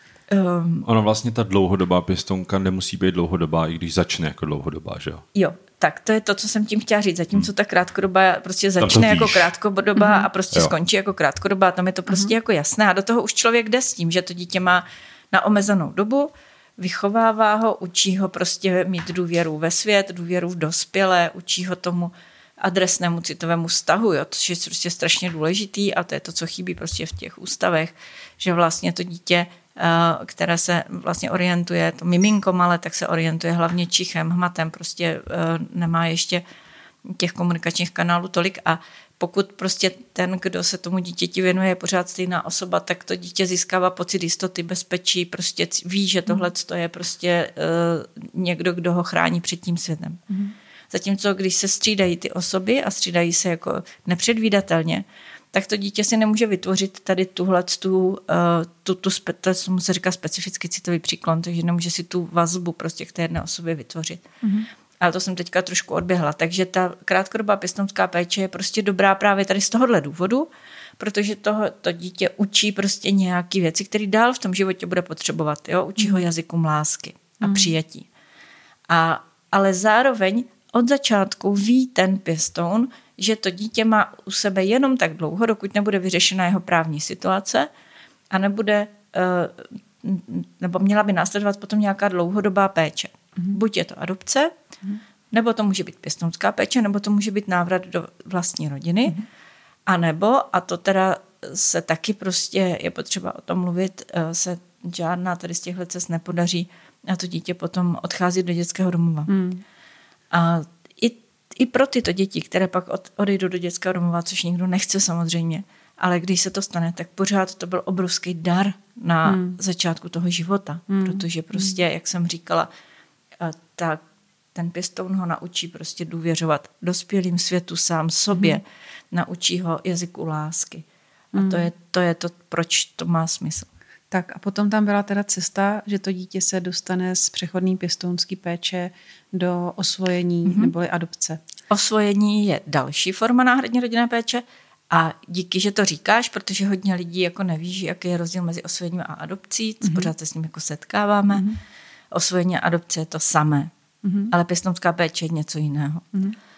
Um, ono vlastně ta dlouhodobá pěstounka nemusí být dlouhodobá, i když začne jako dlouhodobá, že jo? Jo, tak to je to, co jsem tím chtěla říct. Zatímco hmm. ta krátkodobá prostě začne jako krátkodobá hmm. a prostě jo. skončí jako krátkodobá, tam je to prostě hmm. jako jasné. A do toho už člověk jde s tím, že to dítě má na omezenou dobu, vychovává ho, učí ho prostě mít důvěru ve svět, důvěru v dospělé, učí ho tomu adresnému citovému vztahu, jo, což je prostě strašně důležitý a to je to, co chybí prostě v těch ústavech, že vlastně to dítě Eh, které se vlastně orientuje, to miminko malé, tak se orientuje hlavně čichem, hmatem, prostě eh, nemá ještě těch komunikačních kanálů tolik a pokud prostě ten, kdo se tomu dítěti věnuje, je pořád stejná osoba, tak to dítě získává pocit jistoty, bezpečí, prostě ví, že tohle je prostě uh, někdo, kdo ho chrání před tím světem. Mm. Zatímco když se střídají ty osoby a střídají se jako nepředvídatelně, tak to dítě si nemůže vytvořit tady tuhle tu, eh, tu, tu spe, to se říká specificky citový příklon, takže nemůže si tu vazbu prostě k té jedné osobě vytvořit. Mm-hmm. Ale to jsem teďka trošku odběhla. Takže ta krátkodobá pěstounská péče je prostě dobrá právě tady z tohohle důvodu, protože toho, to dítě učí prostě nějaké věci, které dál v tom životě bude potřebovat. Jo? Učí mm. ho jazyku lásky a mm. přijetí. A, ale zároveň od začátku ví ten pěstoun, že to dítě má u sebe jenom tak dlouho, dokud nebude vyřešena jeho právní situace a nebude, eh, nebo měla by následovat potom nějaká dlouhodobá péče. Mm-hmm. Buď je to adopce, mm-hmm. nebo to může být pěstounská péče, nebo to může být návrat do vlastní rodiny, mm-hmm. a nebo, a to teda se taky prostě je potřeba o tom mluvit, eh, se žádná tady z těchto cest nepodaří a to dítě potom odchází do dětského domova. Mm. A i pro tyto děti, které pak od, odejdou do dětského domova, což nikdo nechce samozřejmě, ale když se to stane, tak pořád to byl obrovský dar na hmm. začátku toho života, hmm. protože prostě, jak jsem říkala, tak ten pěstoun ho naučí prostě důvěřovat dospělým světu sám sobě, hmm. naučí ho jazyku lásky. A to hmm. je, to je to, proč to má smysl. Tak a potom tam byla teda cesta, že to dítě se dostane z přechodné pěstounské péče do osvojení mm-hmm. neboli adopce. Osvojení je další forma náhradní rodinné péče a díky, že to říkáš, protože hodně lidí jako neví, jaký je rozdíl mezi osvojením a adopcí, mm-hmm. pořád se s ním jako setkáváme. Mm-hmm. Osvojení a adopce je to samé, mm-hmm. ale pěstounská péče je něco jiného. Mm-hmm.